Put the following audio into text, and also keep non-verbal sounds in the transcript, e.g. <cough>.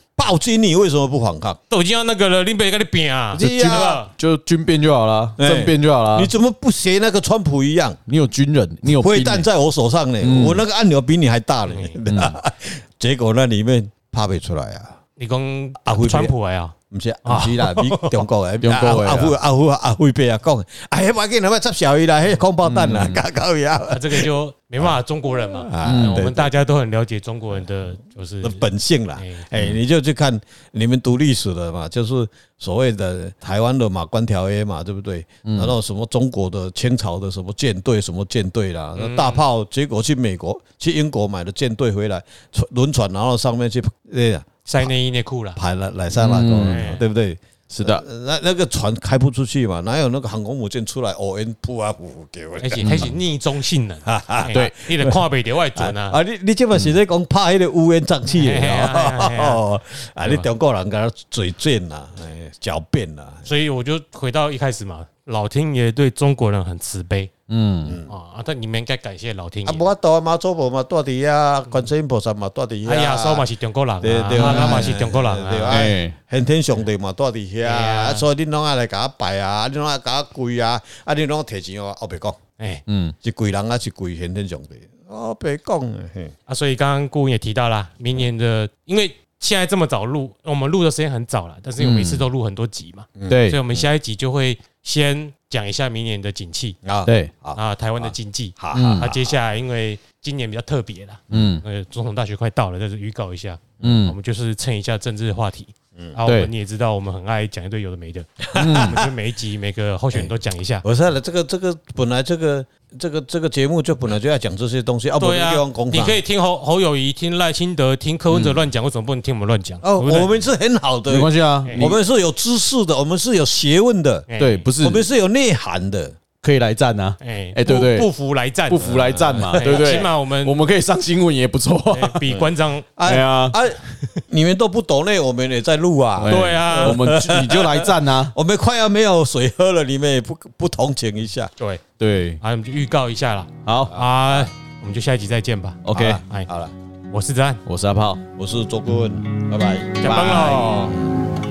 暴君你为什么不反抗？都已经要那个了，林北跟你拼啊，是啊对吧？就军变就好了，哎政变就好了你。怎么不学那个川普一样？你有军人，你有灰兵弹在我手上呢，我那个按钮比你还大呢。 <laughs> 结果那里面拍不出来啊，你讲啊会川普哎啊，不是不是啦，比中国的中国的啦啊阿辉阿辉阿辉伯啊讲，哎，我给你们插小鱼啦，嘿，空包弹啦，搞搞呀，啊这个就没办法，中国人嘛，啊嗯我 <laughs> 对们大家都很了解中国人的就是本性啦。哎，你就去看你们读历史的嘛，就是所谓的台湾的马关条约嘛，对不对？然后什么中国的清朝的什么舰队什么舰队啦，那大炮，结果去美国去英国买的舰队回来，船轮船，然后上面去哎呀塞内衣内裤 <laughs> 啦，排了来上那嗯个，对不对？是的，呃那那个船开不出去嘛，哪有那个航空母舰出来哦？嗯，扑啊扑给我而且开始逆中性 <laughs> 能，哎对，你得跨北的外转啊，啊！你你这嘛是在讲拍迄个乌烟瘴气的嘿啊嘿啊嘿啊哦， <laughs> 啊！你中国人跟他嘴贱啦，哎狡辩啦，所以我就回到一开始嘛，老天爷对中国人很慈悲嗯，啊，啊但你们应该感谢老天啊！爷。无法度啊，妈祖婆嘛住伫啊，观世音菩萨嘛住伫啊，亚啊叔嘛，是中国人对啊，对啊，啊咱嘛是中国人对啊啊，哎，先天上帝嘛住伫遐嘿啊啊，所以你拢爱来甲我拜啊，你拢爱甲我跪啊，啊你拢提钱哦，我白讲，哎嗯是跪人啊，是跪先天上帝，我白讲的，嘿啊，所以刚刚顾问也提到啦，明年的因为现在这么早录，我们录的时间很早了，但是因为我们每次都录很多集嗯嘛，对所以我们下一集就会先讲一下明年的景气啊，对，好啊，台湾的经济。好，嗯啊，接下来因为今年比较特别啦，嗯呃，总统大学快到了，在这预告一下，我嗯们就是蹭一下政治话题。嗯，啊，我对们你也知道，我们很爱讲一堆有的没的，嗯 <laughs> 我们就每一集每个候选人都讲一下。我说了，这个这个本来这个这个这个节目就本来就要讲这些东西，哦啊，不对是啊地方工，你厂可。以听侯侯友谊、听赖清德、听柯文哲乱讲，为什么不能听我们乱讲？哦，对不对我们是很好的没，关系啊，我你们是有知识的，我们是有学问的，哎对，不是我们是有内涵的。可以来战啊，哎哎对不对不服来战，不服来战嘛，哎对不对？起码我们我们可以上新闻也不错啊，哎 <laughs> 比官长哎啊呀，啊，你们都不懂嘞，我们也在录啊哎。对啊我们就你就来战啊，我们快要没有水喝了，你们也不不同情一下。对，啊对，好，我们就预告一下了好啊，我们就下一集再见吧。 ，OK，好哎了，好了，我是子安，我是阿炮，我是周顾问，拜拜。下班喽。